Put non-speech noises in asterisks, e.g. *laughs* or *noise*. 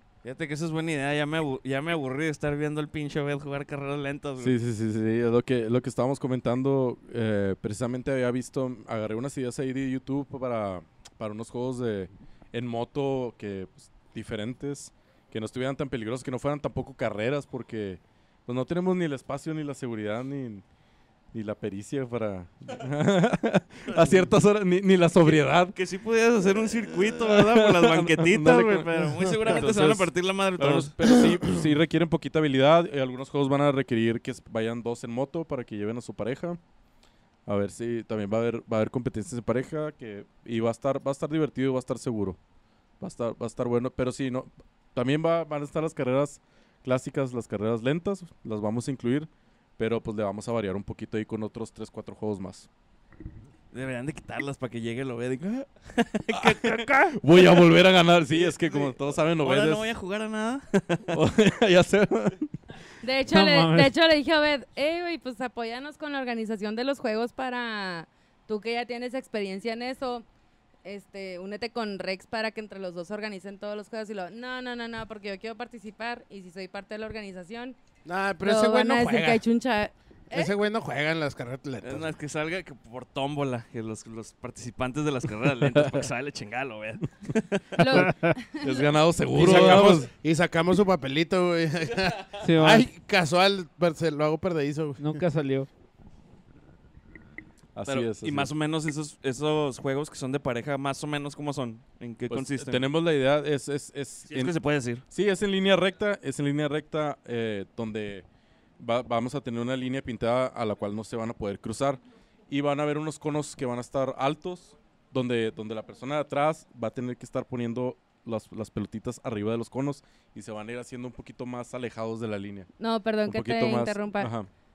Fíjate que esa es buena idea. Ya me, abu- ya me aburrí de estar viendo el pinche Abel jugar carreras lentas, güey. Sí, sí, sí, sí, es lo que, lo que estábamos comentando. eh, precisamente había visto, agarré unas ideas ahí de YouTube para, para unos juegos de, en moto que pues, diferentes, que no estuvieran tan peligrosos, que no fueran tampoco carreras, porque pues, no tenemos ni el espacio, ni la seguridad, ni, ni la pericia para... *laughs* a ciertas horas, ni, ni la sobriedad. Que sí pudieras hacer un circuito, ¿verdad? *laughs* Por las banquetitas, Ándale, güey. como- Pero muy seguramente se van a Entonces, partir la madre Pero, todos. pero *clears throat* sí, pues, sí requieren poquita habilidad. eh, algunos juegos van a requerir que s- vayan dos en moto para que lleven a su pareja. A ver si también va a haber, va a haber competencias de pareja que, y va a estar, va a estar divertido y va a estar seguro. Va a estar, va a estar bueno. Pero sí, no, también va, van a estar las carreras clásicas, las carreras lentas, las vamos a incluir. Pero pues le vamos a variar un poquito ahí con otros 3, 4 juegos más. Deberían de quitarlas para que *laughs* llegue el Obed. y, *laughs* "Ah, Voy a volver a ganar. Sí, es que como todos saben, Ahora Obed no voy a jugar a nada. es- *laughs* ya sé. De hecho, No le, mames. de hecho le dije a Obed, hey, güey, pues apóyanos con la organización de los juegos para tú que ya tienes experiencia en eso. Este, únete con Rex para que entre los dos organicen todos los juegos y lo, no, no, no, no, porque yo quiero participar y si soy parte de la organización, Nah, pero luego ese güey van a no decir que juega. hay *laughs* chuncha. ¿Eh? Ese güey no juega en las carreras *laughs* Es lentas. más, que salga que por tómbola, que los, los participantes de las carreras lentas, para que salga chingalo, güey. Lo- *laughs* Es ganado *laughs* seguro. Y sacamos, vamos. y sacamos su papelito, güey. Sí, va. Ay, casual, per- se lo hago perdedizo, güey. Nunca salió. Así Pero- es. Y así más o menos esos, esos juegos que son de pareja, más o menos cómo son, en qué Pues, consisten. Tenemos la idea, es, es, es, Si es en- que se puede decir. sí, es en línea recta, es en línea recta eh, donde va- vamos a tener una línea pintada a la cual no se van a poder cruzar y van a haber unos conos que van a estar altos donde, donde la persona de atrás va a tener que estar poniendo las, las pelotitas arriba de los conos y se van a ir haciendo un poquito más alejados de la línea. no, perdón un que te poquito más- interrumpa. ajá.